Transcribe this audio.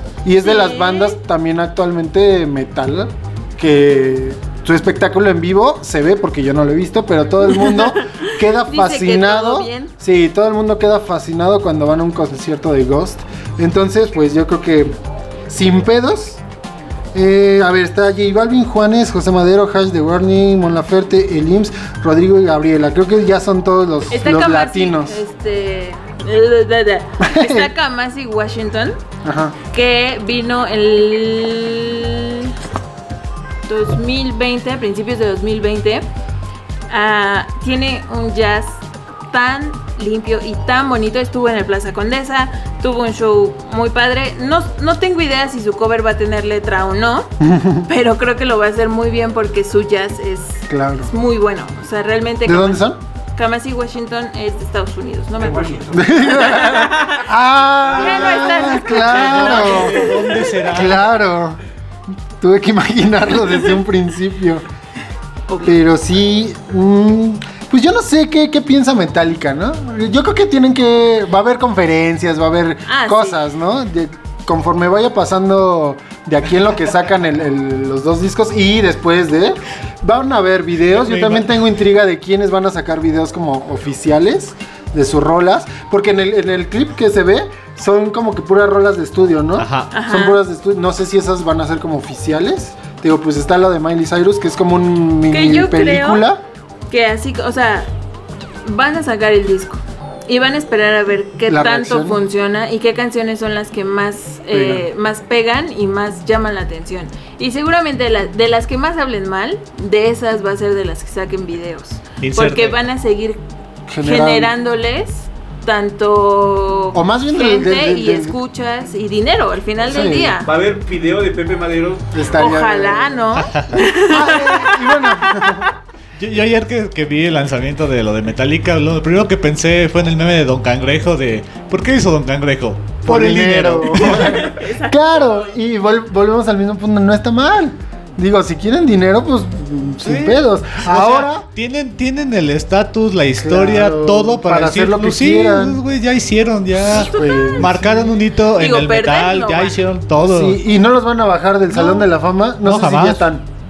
Y es de las bandas también actualmente metal que su espectáculo en vivo se ve porque yo no lo he visto, pero todo el mundo queda que fascinado. todo bien. Sí, todo el mundo queda fascinado cuando van a un concierto de Ghost. Entonces, pues yo creo que sin pedos. Eh, a ver, está J Balvin, Juanes, José Madero, Hash de Warning, Mon Laferte, El IMSS, Rodrigo y Gabriela. Creo que ya son todos los, Está los Kamasi, latinos. Este. Está Kamasi Washington, Ajá. que vino el 2020, a principios de 2020. Ah, tiene un jazz tan limpio y tan bonito. Estuvo en el Plaza Condesa, tuvo un show muy padre. No, no tengo idea si su cover va a tener letra o no, pero creo que lo va a hacer muy bien porque su jazz es, Claro. es muy bueno. O sea, realmente. ¿De dónde son? Kamasi Washington es de Estados Unidos, no me acuerdo. ¡Ah! ¡Claro! ¿Dónde será? Claro. Tuve que imaginarlo desde un principio. Pero sí. mm, pues yo no sé qué, qué piensa Metallica, ¿no? Yo creo que tienen que. Va a haber conferencias, va a haber Ah, sí. cosas, ¿no? De- conforme vaya pasando de aquí en lo que sacan el- el- los dos discos y después de. Van a haber videos. Yo también tengo intriga de quiénes van a sacar videos como oficiales de sus rolas. Porque en el, en el clip que se ve son como que puras rolas de estudio, ¿no? Ajá. Ajá. Son puras de estudio. No sé si esas van a ser como oficiales. Digo, pues está lo de Miley Cyrus, que es como un Que mini yo película. Que así, o sea, van a sacar el disco y van a esperar a ver qué La tanto reacción. funciona y qué canciones son las que más, eh, más pegan y más llaman la atención. Y seguramente la- de las que más hablen mal, de esas va a ser de las que saquen videos. Inserte. Porque van a seguir General- generándoles tanto O más bien gente del- del- y escuchas y dinero al final Sí. del día. Va a haber video de Pepe Madero. Estaría- Ojalá, ¿no? Ah, y bueno, Yo, yo ayer que, que vi el lanzamiento de lo de Metallica, lo primero que pensé fue en el meme de Don Cangrejo de ¿por qué hizo Don Cangrejo? Por, el dinero. claro, y vol- volvemos al mismo punto, no está mal. Digo, si quieren dinero, pues sin pedos. O sea, Ahora, tienen, tienen el estatus, la historia, Claro, todo para, para hacer lo que "Pues sí, quieran". güey, ya hicieron, ya Pues, marcaron un hito Digo, en el metal, no ya hicieron todo. sí, y no los van a bajar del Salón de la Fama. No, No, sé si jamás. ya están.